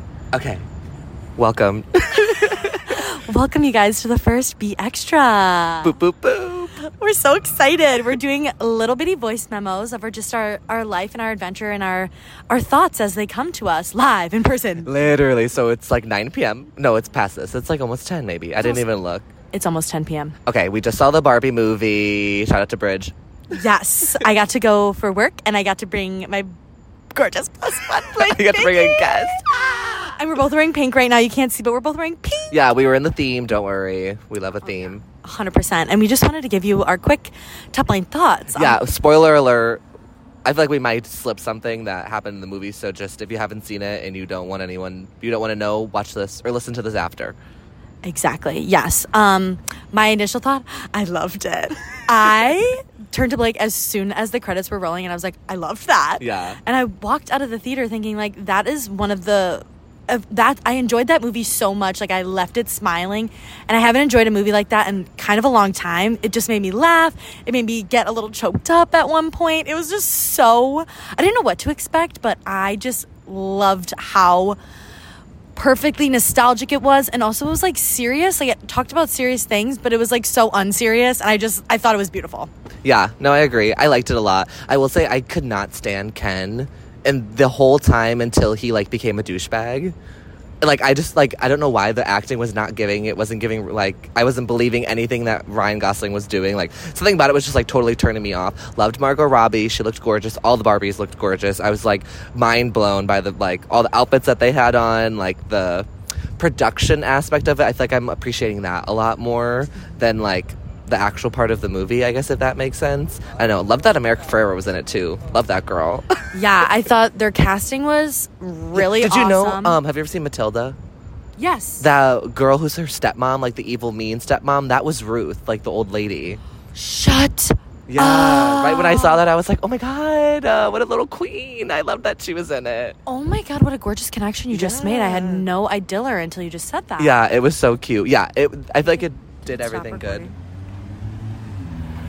Okay. Welcome. Welcome, you guys, to the first Be Extra. boop, boop, boop. We're so excited. We're doing little bitty voice memos of our just our, our life and our adventure and our our thoughts as they come to us live in person. Literally. So it's like 9 p.m. No, it's past this. It's like almost 10, maybe. I didn't almost- even look. It's almost 10 p.m. Okay, we just saw the Barbie movie. Shout out to Bridge. Yes, I got to go for work and I got to bring my gorgeous plus one. You got to bring a guest. And we're both wearing pink right now. You can't see, but we're both wearing pink. Yeah, we were in the theme. Don't worry. We love a theme. 100%. And we just wanted to give you our quick top line thoughts. on- Yeah, spoiler alert. I feel like we might slip something that happened in the movie. So just if you haven't seen it and you don't want anyone, you don't want to know, watch this or listen to this after. Exactly. Yes. Um, my initial thought, I loved it. I turned to Blake as soon as the credits were rolling, and I was like, I loved that. Yeah. And I walked out of the theater thinking, like, that is one of the of that I enjoyed that movie so much. Like, I left it smiling, and I haven't enjoyed a movie like that in kind of a long time. It just made me laugh. It made me get a little choked up at one point. It was just so I didn't know what to expect, but I just loved how perfectly nostalgic it was and also it was like serious like it talked about serious things but it was like so unserious and i just i thought it was beautiful Yeah, no, I agree. I liked it a lot. I will say I could not stand Ken, and the whole time until he like became a douchebag. And, Like I just like I don't know why the acting was not giving. It wasn't giving like I wasn't believing anything that Ryan Gosling was doing. Like something about it was just like totally turning me off. Loved Margot Robbie. She looked gorgeous. All the Barbies looked gorgeous. I was like mind blown by the like all the outfits that they had on. Like the production aspect of it. I feel like I'm appreciating that a lot more than like the actual part of the movie, I guess, if that makes sense. I know. Love that America Ferrera was in it too. Love that girl. yeah i thought their casting was really Did you know? awesome. Um, have you ever seen Matilda? yes The girl who's her stepmom, like the evil, mean stepmom, that was Ruth, like the old lady. shut Yeah. Right when I saw that, I was like, oh my God, uh, what a little queen. I love that she was in it. oh my god what a gorgeous connection you just made i had Yeah. no idilla until you just said that Yeah, it was so cute. Yeah, it. I feel like it did Stop everything good. recording.